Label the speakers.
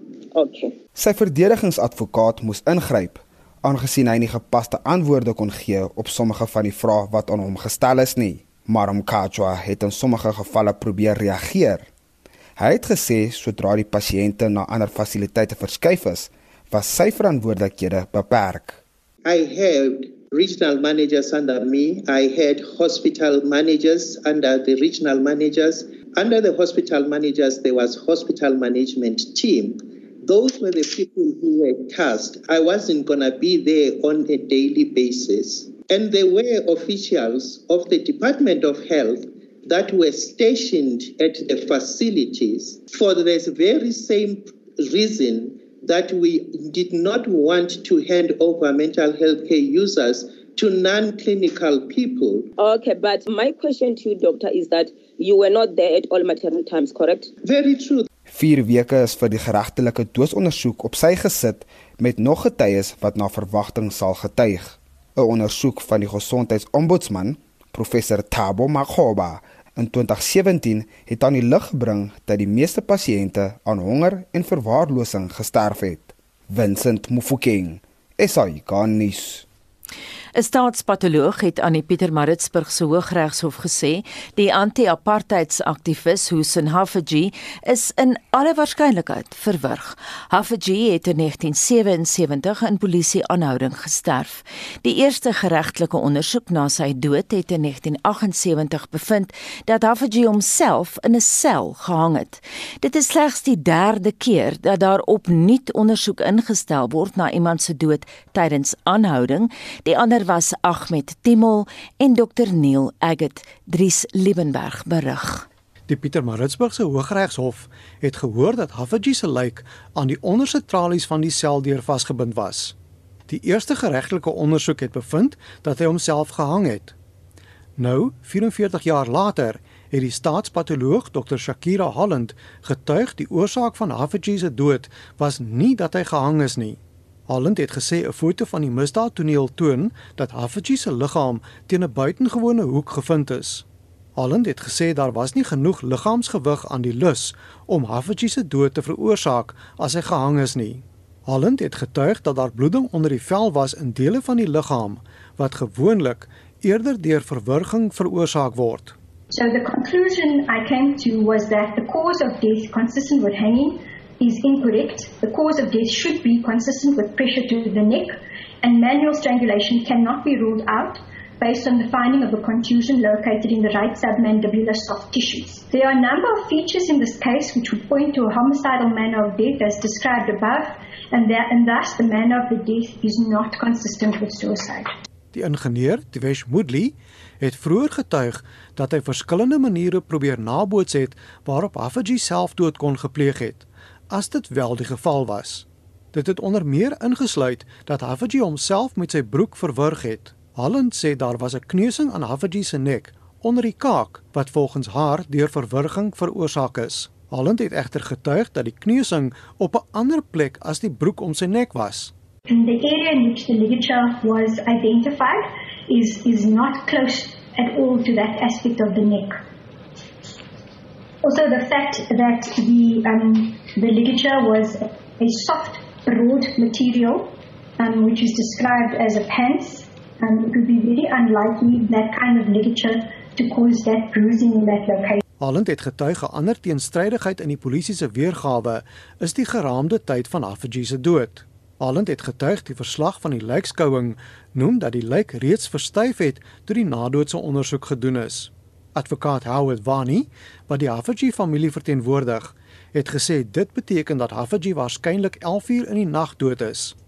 Speaker 1: Okay.
Speaker 2: Sy verdedigingsadvokaat moes ingryp aangesien hy nie gepaste antwoorde kon gee op sommige van die vrae wat aan hom gestel is nie. Maar Mkhatshwa het in sommige gevalle probeer reageer. Hy het gesê sodra die pasiënte na ander fasiliteite verskuif is, was sy verantwoordelikhede beperk.
Speaker 3: I had regional managers under me. I had hospital managers under the regional managers. Under the hospital managers there was hospital management team. Those were the people who were tasked. I wasn't going to be there on a daily basis. And there were officials of the Department of Health that were stationed at the facilities for this very same reason that we did not want to hand over mental health care users to non-clinical people.
Speaker 1: Okay, but my question to you, doctor, is that you were not there at all material times, correct?
Speaker 3: Very true.
Speaker 2: 4 weke is vir die geregtelike doodsondersoek op sy gesit met nog getuies wat na verwagting sal getuig. 'n Ondersoek van die gesondheidsombudsman, professor Thabo Makgoba, In 2017 het aan die lig gebring dat die meeste pasiënte aan honger en verwaarlosing gesterf het. Vincent Mufokeng, SAI Garnis.
Speaker 4: 'n Staatspatoloog het aan die Pietermaritzburgse Hooggeregshof gesê die anti-apartheidsaktivis Hussein Haffajee is in alle waarskynlikheid verwrig. Haffajee het in 1977 in polisie-aanhouding gesterf. Die eerste geregtelike ondersoek na sy dood het in 1978 bevind dat Haffajee homself in 'n sel gehang het. Dit is slegs die derde keer dat daar opnuut ondersoek ingestel word na iemand se dood tydens aanhouding. Die ander was Ahmed Timol en Dr Neil Agate Dries Liebenberg berig.
Speaker 5: Die Pietermaritzburgse Hooggeregshof het gehoor dat Hafiji se lijk aan die onderste tralies van die seldeur vasgebind was. Die eerste geregtelike ondersoek het bevind dat hy homself gehang het. Nou, 44 jaar later, het die staatspatoloog Dr Shakira Holland getuig die oorsaak van Hafiji se dood was nie dat hy gehang is nie. Holland het gesê 'n foto van die misdaadtoneel toon dat Hafiji se liggaam teen 'n buitengewone hoek gevind is. Holland het gesê daar was nie genoeg liggaamsgewig aan die lus om Hafiji se dood te veroorsaak as hy gehang is nie. Holland het getuig dat daar bloeding onder die vel was in dele van die liggaam wat gewoonlik eerder deur verwurging veroorsaak word.
Speaker 6: So the conclusion I came to was that the cause of death consistent with hanging is incorrect. The cause of death should be consistent with pressure to the neck, and manual strangulation cannot be ruled out based on the finding of a contusion located in the right submandibular soft tissues. There are a number of features in this case which would point to a homicidal manner of death as described above, and, that, and thus the manner of the death is not consistent with suicide.
Speaker 5: Die ingenieur, Devesh Moodley, het vroeër getuig dat hy verskillende maniere probeer naboots het waarop Hafiji selfdood kon gepleeg het as dit wel die geval was. Dit het onder meer ingesluit dat Hafiji homself met sy broek verwrig het. Holland sê daar was 'n kneusing aan Hafiji se nek onder die kaak wat volgens haar deur verwriging veroorsaak is. Holland het egter getuig dat die kneusing op 'n ander plek as die broek om sy nek was.
Speaker 6: And the area in which the ligature was identified is is not close at all to that aspect of the neck. Also, the fact that the um, the ligature was a soft, broad material, um, which is described as a pants, um, it would be very unlikely that kind of ligature to cause that bruising in that location.
Speaker 5: Holland het getuig 'n ander teenstrydigheid in die polisie se weergawe is die geraamde tyd van Hafiji se dood. Holland het getuig die verslag van die lijkskouing noem dat die lijk reeds verstyf het toe die nadoodse ondersoek gedoen is. Advokaat Howard Vani, wat die Hafiji familie verteenwoordig, het gesê dit beteken dat Hafiji waarskynlik 11 uur in die nag dood is.